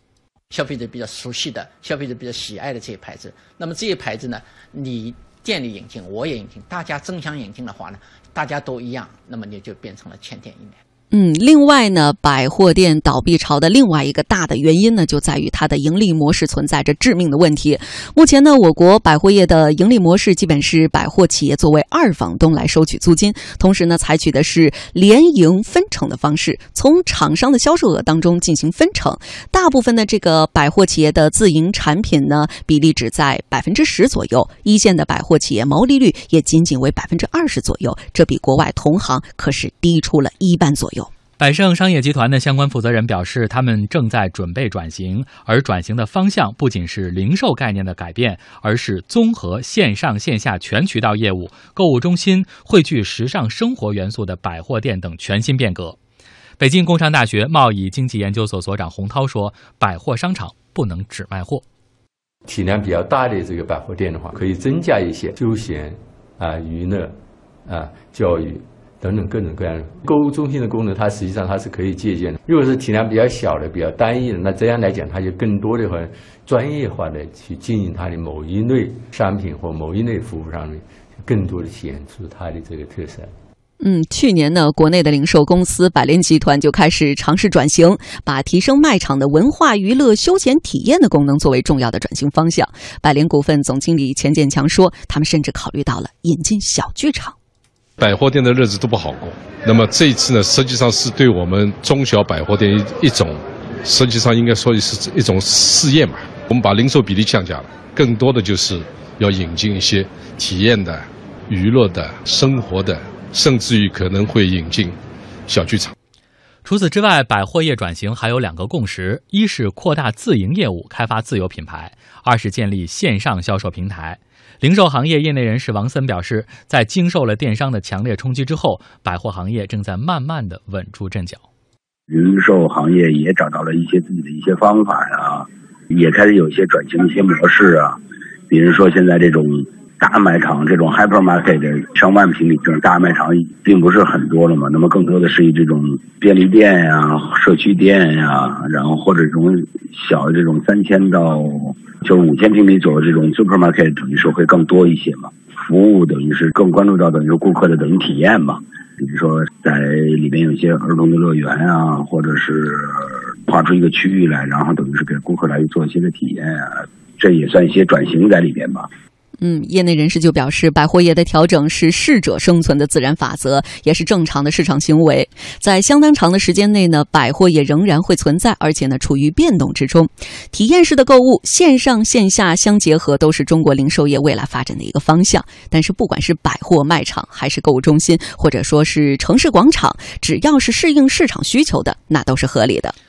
消费者比较熟悉的、消费者比较喜爱的这些牌子，那么这些牌子呢，你店里引进，我也引进，大家争相引进的话呢，大家都一样，那么你就变成了千店一面。”嗯，另外呢，百货店倒闭潮的另外一个大的原因呢，就在于它的盈利模式存在着致命的问题。目前呢，我国百货业的盈利模式基本是百货企业作为二房东来收取租金，同时呢，采取的是联营分成的方式，从厂商的销售额当中进行分成。大部分的这个百货企业的自营产品呢，比例只在百分之十左右，一线的百货企业毛利率也仅仅为百分之二十左右，这比国外同行可是低出了一半左右。百盛商业集团的相关负责人表示，他们正在准备转型，而转型的方向不仅是零售概念的改变，而是综合线上线下全渠道业务、购物中心汇聚时尚生活元素的百货店等全新变革。北京工商大学贸易经济研究所所长洪涛说：“百货商场不能只卖货，体量比较大的这个百货店的话，可以增加一些休闲啊、娱乐啊、教育。”等等各种各样的购物中心的功能，它实际上它是可以借鉴的。如果是体量比较小的、比较单一的，那这样来讲，它就更多的和专业化的去经营它的某一类商品或某一类服务上面，更多的体现出它的这个特色。嗯，去年呢，国内的零售公司百联集团就开始尝试转型，把提升卖场的文化娱乐休闲体验的功能作为重要的转型方向。百联股份总经理钱建强说，他们甚至考虑到了引进小剧场。百货店的日子都不好过，那么这一次呢，实际上是对我们中小百货店一一种，实际上应该说是一种试验嘛。我们把零售比例降价了，更多的就是要引进一些体验的、娱乐的、生活的，甚至于可能会引进小剧场。除此之外，百货业转型还有两个共识：一是扩大自营业务，开发自有品牌；二是建立线上销售平台。零售行业业内人士王森表示，在经受了电商的强烈冲击之后，百货行业正在慢慢的稳住阵脚。零售行业也找到了一些自己的一些方法呀，也开始有一些转型的一些模式啊，比如说现在这种大卖场，这种 hypermarket 上万平米这种大卖场并不是很多了嘛，那么更多的是以这种便利店呀、社区店呀，然后或者这种小的这种三千到。就是五千平米左右这种 supermarket 等于说会更多一些嘛，服务等于是更关注到等于说顾客的等于体验嘛，比如说在里面有一些儿童的乐园啊，或者是划出一个区域来，然后等于是给顾客来做一些的体验啊，这也算一些转型在里边吧。嗯，业内人士就表示，百货业的调整是适者生存的自然法则，也是正常的市场行为。在相当长的时间内呢，百货业仍然会存在，而且呢处于变动之中。体验式的购物，线上线下相结合，都是中国零售业未来发展的一个方向。但是，不管是百货卖场，还是购物中心，或者说是城市广场，只要是适应市场需求的，那都是合理的。